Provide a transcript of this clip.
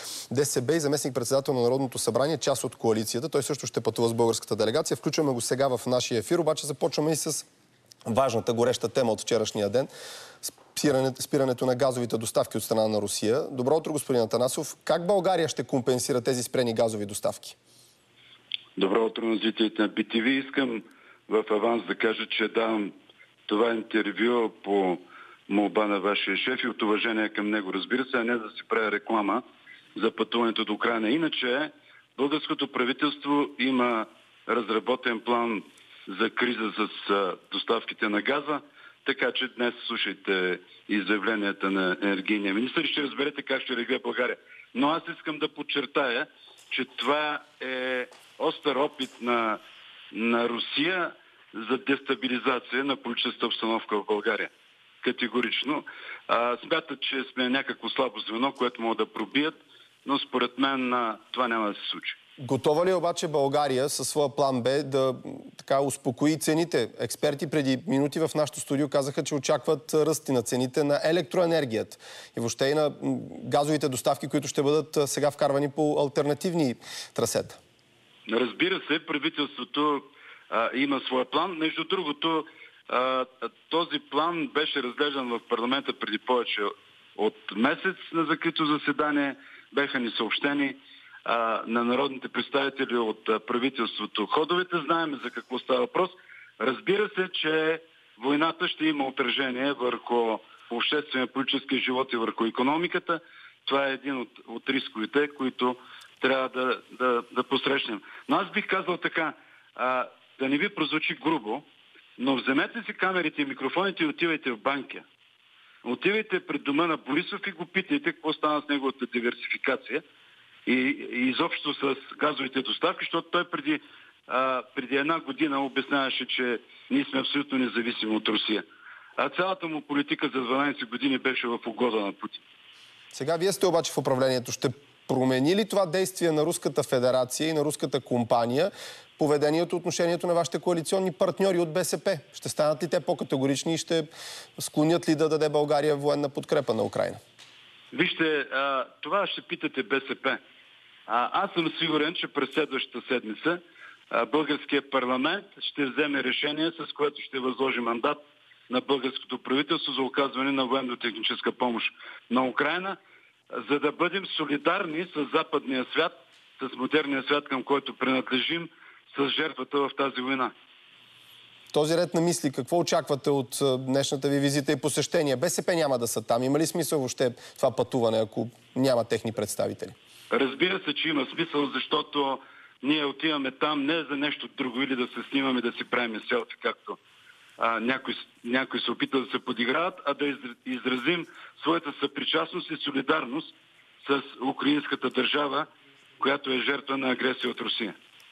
ДСБ и заместник-председател на Народното събрание, част от коалицията. Той също ще пътува с българската делегация. Включваме го сега в нашия ефир, обаче започваме и с важната гореща тема от вчерашния ден спирането, на газовите доставки от страна на Русия. Добро утро, господин Атанасов. Как България ще компенсира тези спрени газови доставки? Добро утро на зрителите на BTV. Искам в аванс да кажа, че давам това интервю по молба на вашия шеф и от уважение към него, разбира се, а не да си правя реклама за пътуването до Украина. Иначе българското правителство има разработен план за криза с доставките на газа. Така че днес слушайте изявленията на енергийния министр и ще разберете как ще реагира България. Но аз искам да подчертая, че това е остър опит на, на Русия за дестабилизация на политическата обстановка в България. Категорично. А, смятат, че сме някакво слабо звено, което могат да пробият, но според мен а, това няма да се случи. Готова ли обаче България със своя план Б да така успокои цените? Експерти преди минути в нашото студио казаха, че очакват ръсти на цените на електроенергията и въобще и на газовите доставки, които ще бъдат сега вкарвани по альтернативни трасета. Разбира се, правителството а, има своя план. Между другото, а, този план беше разглеждан в парламента преди повече от месец на закрито заседание. Беха ни съобщени а, на народните представители от а, правителството ходовете. Знаем за какво става въпрос. Разбира се, че войната ще има отражение върху обществения политически живот и върху економиката. Това е един от, от рисковете, които трябва да, да, да посрещнем. Но аз бих казал така, а, да не ви прозвучи грубо, но вземете си камерите и микрофоните и отивайте в банка. Отивайте пред дома на Борисов и го питайте какво стана с неговата диверсификация – и, и изобщо с газовите доставки, защото той преди, а, преди една година обясняваше, че ние сме абсолютно независими от Русия. А цялата му политика за 12 години беше в угода на Путин. Сега вие сте обаче в управлението. Ще промени ли това действие на Руската федерация и на руската компания поведението, отношението на вашите коалиционни партньори от БСП? Ще станат ли те по-категорични и ще склонят ли да даде България военна подкрепа на Украина? Вижте, а, това ще питате БСП. А, аз съм сигурен, че през следващата седмица а, българския парламент ще вземе решение, с което ще възложи мандат на българското правителство за оказване на военно-техническа помощ на Украина, за да бъдем солидарни с западния свят, с модерния свят, към който принадлежим, с жертвата в тази война. Този ред на мисли, какво очаквате от днешната ви визита и посещение? БСП няма да са там. Има ли смисъл въобще това пътуване, ако няма техни представители? Разбира се, че има смисъл, защото ние отиваме там не за нещо друго или да се снимаме, да си правим селфи, както а, някой, някой се опита да се подиграват, а да изразим своята съпричастност и солидарност с украинската държава, която е жертва на агресия от Русия.